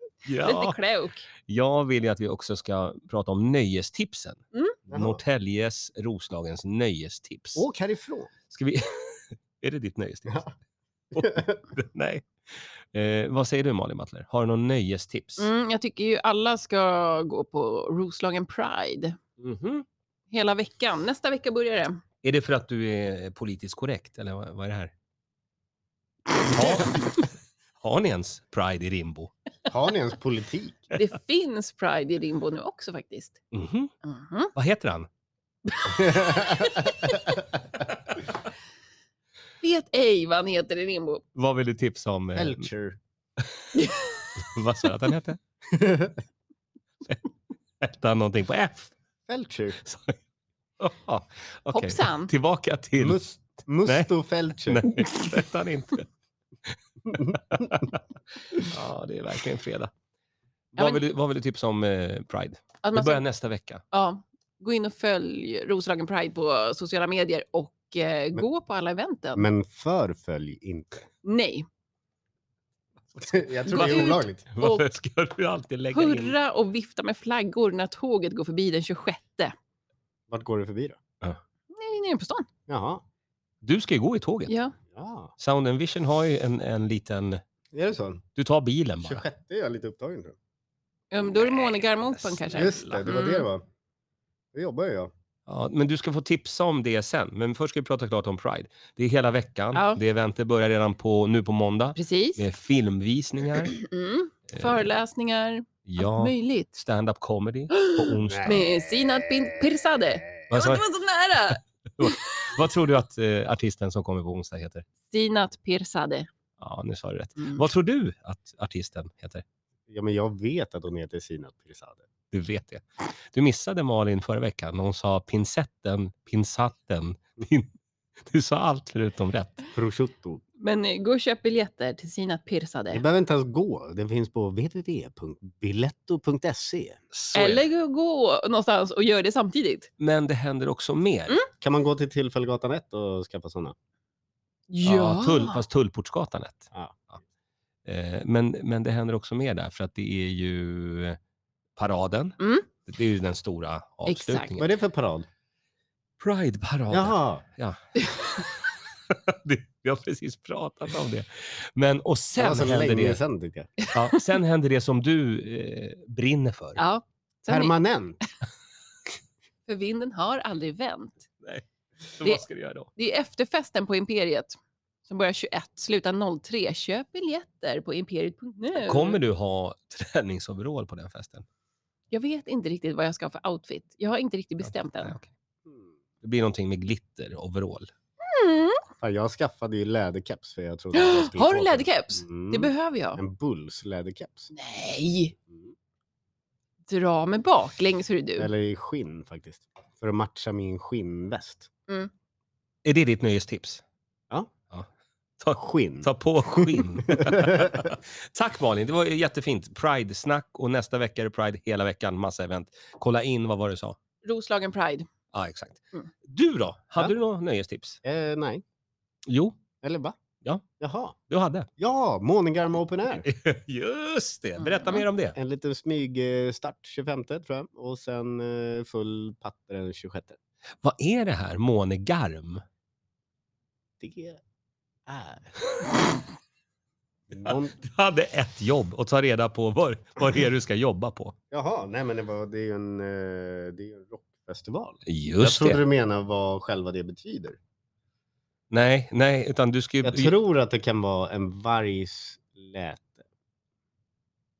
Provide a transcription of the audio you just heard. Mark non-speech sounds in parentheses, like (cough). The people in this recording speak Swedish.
Lite klok. Jag vill ju att vi också ska prata om nöjestipsen. Mm. Jaha. Norrtäljes, Roslagens nöjestips. Åk härifrån. Ska vi... (laughs) är det ditt nöjestips? (laughs) Ja. Nej. Eh, vad säger du Malin Mattler? Har du någon nöjestips? Mm, jag tycker ju alla ska gå på Roslagen Pride Mhm. hela veckan. Nästa vecka börjar det. Är det för att du är politiskt korrekt eller vad, vad är (laughs) det här? Har, har ni ens Pride i Rimbo? Har ni ens (laughs) politik? Det finns Pride i Rimbo nu också faktiskt. Mhm. Mhm. Vad heter han? Vet ej vad han heter i Rimbo. Vad vill du tipsa om? eh, Culture. (laughs) Vad sa du att han hette? Hette han någonting på F? (laughs) Felcher. Jaha, okej. Hoppsan. Tillbaka till... Must, Musto Felcher. (laughs) Nej, det hette han (laughs) inte. ja, det är verkligen fredag. Ja, Vad men- alltså- vill, du, vad vill du tipsa om eh, Pride? Att Det man börjar ska, nästa vecka. (laughs) ja, gå in och följ Roslagen Pride på sociala medier och eh, Men- gå på alla Mm. eventen. Men förfölj inte. (laughs) Nej, Jag tror Varför- det är olagligt. Varför ska du alltid lägga in... hurra och vifta med flaggor när tåget går förbi den 26. Vart går du förbi då? Nej, nere på stan. Jaha. Du ska ju gå i tåget. Ja. Ja. Sound and Vision har ju en, en liten... Är det så? Du tar bilen bara. 26 är jag lite upptagen tror Ja, men Då är det Monica Nej, alltså, Armopan kanske. Just det, det var det det var. Då jobbar ju jag. Ja, men du ska få tipsa om det sen. Men först ska vi prata klart om Pride. Det är hela veckan. Ja. Det eventet börjar redan på, nu på måndag. Precis. Med eh, filmvisningar. eh, Mm. Föreläsningar, allt Ja, möjligt. stand-up comedy på onsdag. Med Sinat Bin Pirzadeh. Vad, Ja, sa, det var så nära! vad tror du att eh, artisten som kommer på onsdag heter? Sinat Pirzadeh. Ja, nu sa du rätt. Mm. Vad tror du att artisten heter? Ja, men jag vet att hon heter Sinat Pirzadeh. Du vet det. Du missade Malin förra veckan när hon sa pinsetten, pinsatten, pin... (laughs) Du sa allt förutom rätt. Prosciutto. Men eh, gå och köp biljetter till Sinat Det Pirzadeh. behöver inte ens gå. Den finns på www.biletto.se. Så är det. Eller gå- gå någonstans och gör det samtidigt. Men det händer också mer. Kan man gå till Tillfällegatan 1 och skaffa sådana? Ja, tull, fast Tullportsgatan 1. Ja. Eh, Men, men det händer också mer där, för att det är ju eh, paraden. Mm. Det är ju den stora Exakt. Vad är avslutningen. det för parad? Pride-paraden. Jaha. (laughs) Det- Vi har precis pratat om det. Men, och sen det var så händer länge det, sedan tycker jag. ja, sen händer det som du eh, brinner för. Ja. Sen är- (laughs) Permanent. För vinden har aldrig vänt. Så det- vad ska du göra då? Det är efterfesten på Imperiet som börjar 21, slutar 03. Köp biljetter på imperiet.nu. Kommer du ha träningsoverall på den festen? Jag vet inte riktigt vad jag ska ha för outfit. Jag har inte riktigt bestämt Nej, än. okej. Det blir någonting med glitter-overall. Mm. Fan, jag skaffade ju läderkeps för jag trodde att jag skulle Har du få det. läderkeps? Mm. Det behöver jag. En Bulls läderkeps. Nej, Mm. dra mig baklänges hör du. Eller i skinn faktiskt. För att matcha min skinnväst. Är det ditt nöjestips? Ja. Ta, Skinn. ta på skinn. (laughs) Tack Malin, det var jättefint. Pride-snack och nästa vecka är det Pride hela veckan, massa event. Kolla in, vad var det du sa? Roslagen Pride. Ja, exakt. Mm. Du då? Hade Ja. du något nöjestips? eh, nej. Jo, Eller va? Ja. Jaha. Du hade. Mm. Ja, Månegarma Open Air. (laughs) Just det. Berätta mer om det. En liten smygstart 25 tror jag och sen eh, full patter den 26. Vad är det här månegarm? Det är... Någon... Du hade ett jobb och ta reda på vad, vad det är du ska jobba på. Jaha, nej men det, var, det är ju en, eh, det är ju en rockfestival. jag Just trodde det. du menade vad själva det betyder. Nej, nej, utan du ska ju... Jag tror att det kan vara en vargs läte